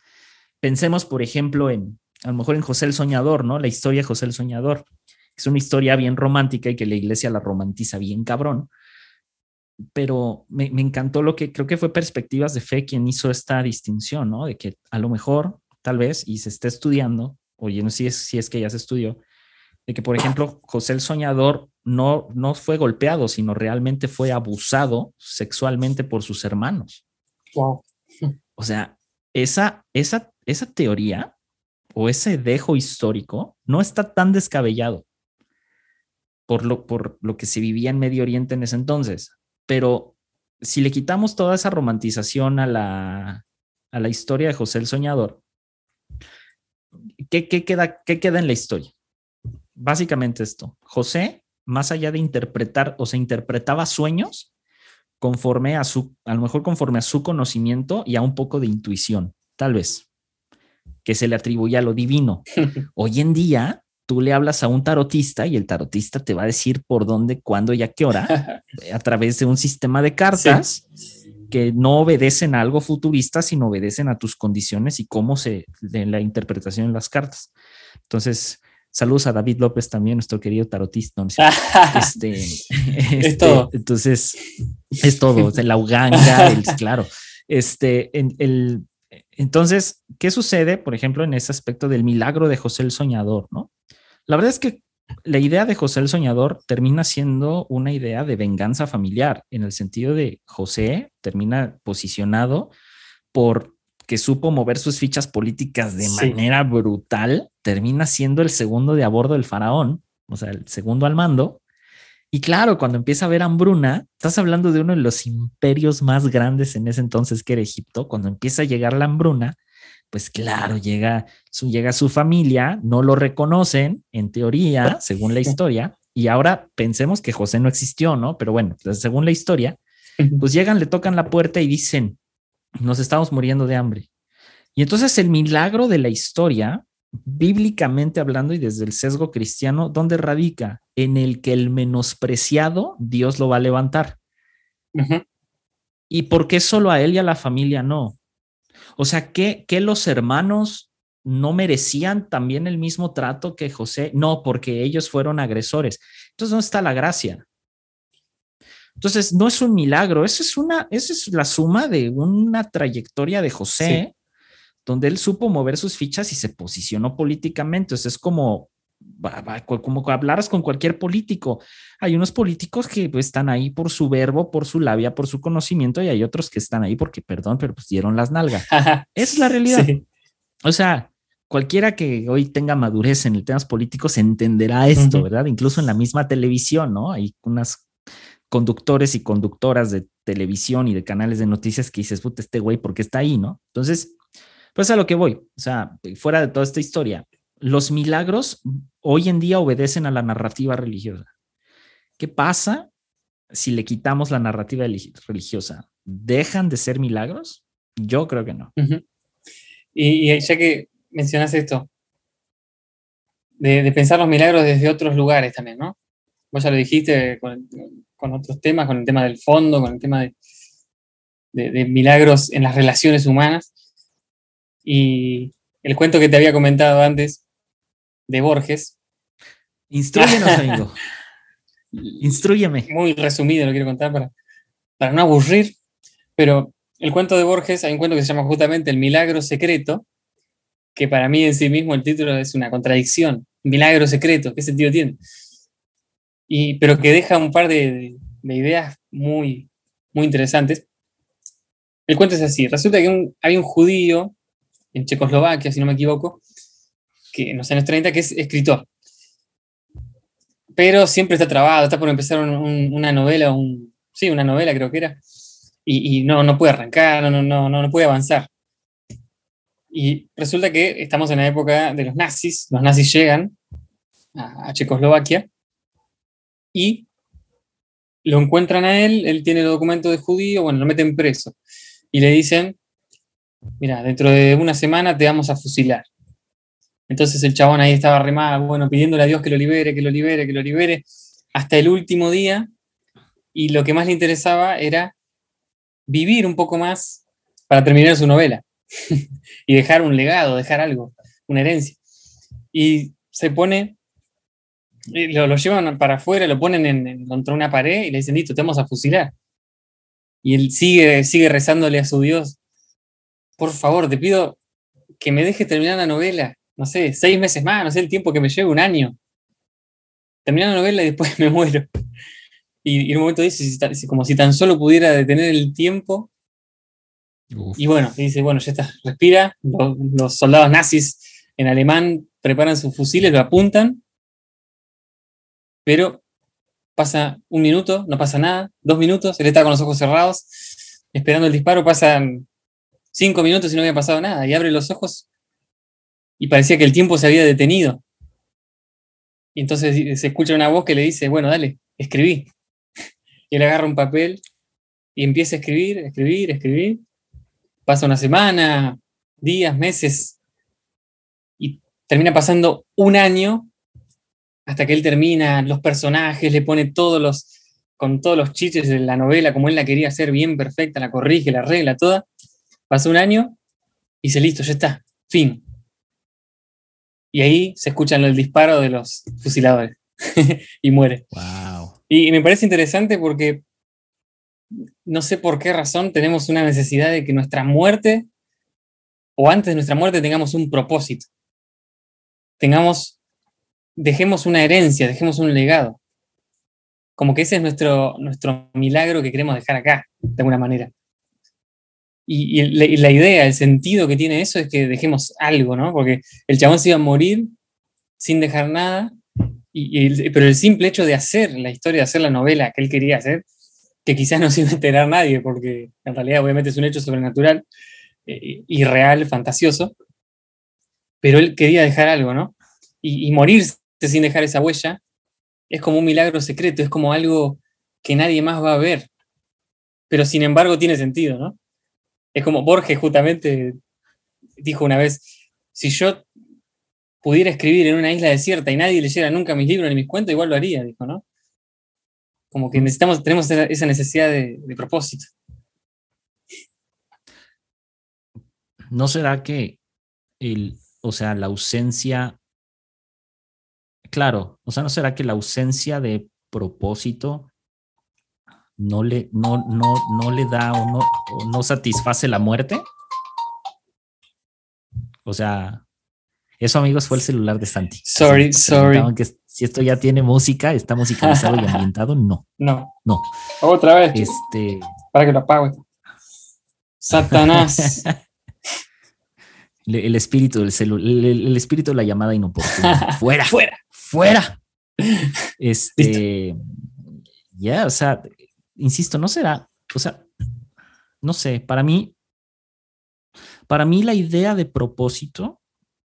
Pensemos, por ejemplo, en a lo mejor en José el Soñador, ¿no? La historia de José el Soñador. Es una historia bien romántica y que la iglesia la romantiza bien cabrón pero me, encantó lo que creo que fue Perspectivas de Fe quien hizo esta distinción, ¿no? De que a lo mejor, tal vez, y se está estudiando, oye, no sé si es, si es que ya se estudió, de que, por ejemplo, José el Soñador no, no fue golpeado, sino realmente fue abusado sexualmente por sus hermanos. Wow. O sea, esa, esa, esa teoría o ese dejo histórico no está tan descabellado por lo, por lo que se vivía en Medio Oriente en ese entonces pero si le quitamos toda esa romantización a la, a la historia de José el Soñador, ¿qué, queda, ¿qué queda en la historia? Básicamente esto, José, más allá de interpretar, o se interpretaba sueños conforme a su, a lo mejor conforme a su conocimiento y a un poco de intuición, tal vez, que se le atribuye a lo divino. Hoy en día, tú le hablas a un tarotista y el tarotista te va a decir por dónde, cuándo y a qué hora a través de un sistema de cartas que no obedecen a algo futurista, sino obedecen a tus condiciones y cómo se de la interpretación de las cartas. Entonces, saludos a David López también, nuestro querido tarotista. Este, es este, todo. Entonces, es todo, la uganga, claro. Este, en, el, entonces, ¿qué sucede, por ejemplo, en ese aspecto del milagro de José el Soñador, no? La verdad es que la idea de José el Soñador termina siendo una idea de venganza familiar, en el sentido de José termina posicionado por que supo mover sus fichas políticas de manera brutal, termina siendo el segundo de a bordo del faraón, o sea, el segundo al mando. Y claro, cuando empieza a haber hambruna, estás hablando de uno de los imperios más grandes en ese entonces que era Egipto, cuando empieza a llegar la hambruna, pues claro, llega su, llega su familia, no lo reconocen en teoría, según la historia, y ahora pensemos que José no existió, ¿no? Pero bueno, pues, según la historia, pues llegan, le tocan la puerta y dicen, nos estamos muriendo de hambre. Y entonces el milagro de la historia, bíblicamente hablando y desde el sesgo cristiano, ¿dónde radica? En el que el menospreciado Dios lo va a levantar. ¿Y por qué solo a él y a la familia no? O sea, ¿qué, los hermanos no merecían también el mismo trato que José? No, porque ellos fueron agresores. Entonces, ¿dónde está la gracia? Entonces, no es un milagro, eso es una, esa es la suma de una trayectoria de José, donde él supo mover sus fichas y se posicionó políticamente. Entonces, es como como hablaras con cualquier político. Hay unos políticos que pues, están ahí por su verbo, por su labia, por su conocimiento, y hay otros que están ahí porque, perdón, pero pues dieron las nalgas. Esa es la realidad. O sea, cualquiera que hoy tenga madurez en el temas políticos entenderá esto, ¿verdad? Incluso en la misma televisión, ¿no? Hay unas conductores y conductoras de televisión y de canales de noticias que dices, puta, este güey, ¿por qué está ahí, no? Entonces, pues a lo que voy, o sea, fuera de toda esta historia, los milagros hoy en día obedecen a la narrativa religiosa. ¿Qué pasa si le quitamos la narrativa religiosa? ¿Dejan de ser milagros? Yo creo que no. y, ya que mencionas esto, de, pensar los milagros desde otros lugares también, ¿no? Vos ya lo dijiste con, otros temas, con el tema del fondo, con el tema de, de, milagros en las relaciones humanas. Y el cuento que te había comentado antes de Borges. Instruyenos, amigo. Instruyeme. Muy resumido lo quiero contar para, para no aburrir, pero el cuento de Borges, hay un cuento que se llama justamente El milagro secreto, que para mí en sí mismo el título es una contradicción. Milagro secreto, ¿qué sentido tiene? Y, pero que deja un par de, ideas muy, muy interesantes. El cuento es así, resulta que hay un judío en Checoslovaquia, si no me equivoco, que en los años 30, que es escritor. Pero siempre está trabado, está por empezar una novela, un, sí, una novela creo que era, y, no, no puede arrancar, no, no, no, no puede avanzar. Y resulta que estamos en la época de los nazis, los nazis llegan a, Checoslovaquia y lo encuentran a él, él tiene el documento de judío, bueno, lo meten preso y le dicen, mira, dentro de una semana te vamos a fusilar. Entonces el chabón ahí estaba remado, bueno, pidiéndole a Dios que lo libere, que lo libere, que lo libere, hasta el último día. Y lo que más le interesaba era vivir un poco más para terminar su novela y dejar un legado, dejar algo, una herencia. Y se pone, lo, lo llevan para afuera, lo ponen en, contra una pared y le dicen, listo, te vamos a fusilar. Y él sigue, sigue rezándole a su Dios, por favor, te pido que me deje terminar la novela, no sé, seis meses más, no sé el tiempo que me lleve, un año. Terminar la novela y después me muero. Y, en un momento dice, como si tan solo pudiera detener el tiempo. Y bueno, dice, bueno, ya está, respira. Los, soldados nazis en alemán preparan sus fusiles, lo apuntan. Pero pasa un minuto, no pasa nada, dos minutos, él está con los ojos cerrados, esperando el disparo, pasan cinco minutos y no había pasado nada, y abre los ojos y parecía que el tiempo se había detenido. Y entonces se escucha una voz que le dice, bueno, dale, escribí. Y él agarra un papel y empieza a escribir, escribir, escribir. Pasa una semana, días, meses, y termina pasando un año hasta que él termina los personajes, le pone todos los, con todos los chiches de la novela, como él la quería hacer bien perfecta, la corrige, la arregla toda. Pasa un año y dice, listo, ya está, fin. Y ahí se escuchan el disparo de los fusiladores y muere. Wow. Y, me parece interesante porque no sé por qué razón tenemos una necesidad de que nuestra muerte o antes de nuestra muerte tengamos un propósito. Tengamos, dejemos una herencia, dejemos un legado. Como que ese es nuestro, nuestro milagro que queremos dejar acá, de alguna manera. Y, la, idea, el sentido que tiene eso es que dejemos algo, ¿no? Porque el chabón se iba a morir sin dejar nada pero el simple hecho de hacer la historia, de hacer la novela que él quería hacer, que quizás no se iba a enterar nadie, porque en realidad obviamente es un hecho sobrenatural, eh, irreal, fantasioso, pero él quería dejar algo, ¿no? Y, morirse sin dejar esa huella es como un milagro secreto, es como algo que nadie más va a ver, pero sin embargo tiene sentido, ¿no? Es como Borges justamente dijo una vez, si yo pudiera escribir en una isla desierta y nadie leyera nunca mis libros ni mis cuentos, igual lo haría, dijo, ¿no? Como que necesitamos, tenemos esa necesidad de, propósito. ¿No será que el, o sea, la ausencia, claro, o sea, ¿no será que la ausencia de propósito no le, no, no, no le da o no, o no satisface la muerte? O sea, eso, amigos, fue el celular de Santi. Sorry, sorry. si esto ya tiene música, está musicalizado y ambientado, no. No. No. Otra vez. Este. Para que lo apague. Satanás. el, espíritu del celular, el, espíritu de la llamada inoportuna. fuera. fuera. Fuera. Este. Ya, o sea, insisto, no será, o sea, no sé, para mí, para mí la idea de propósito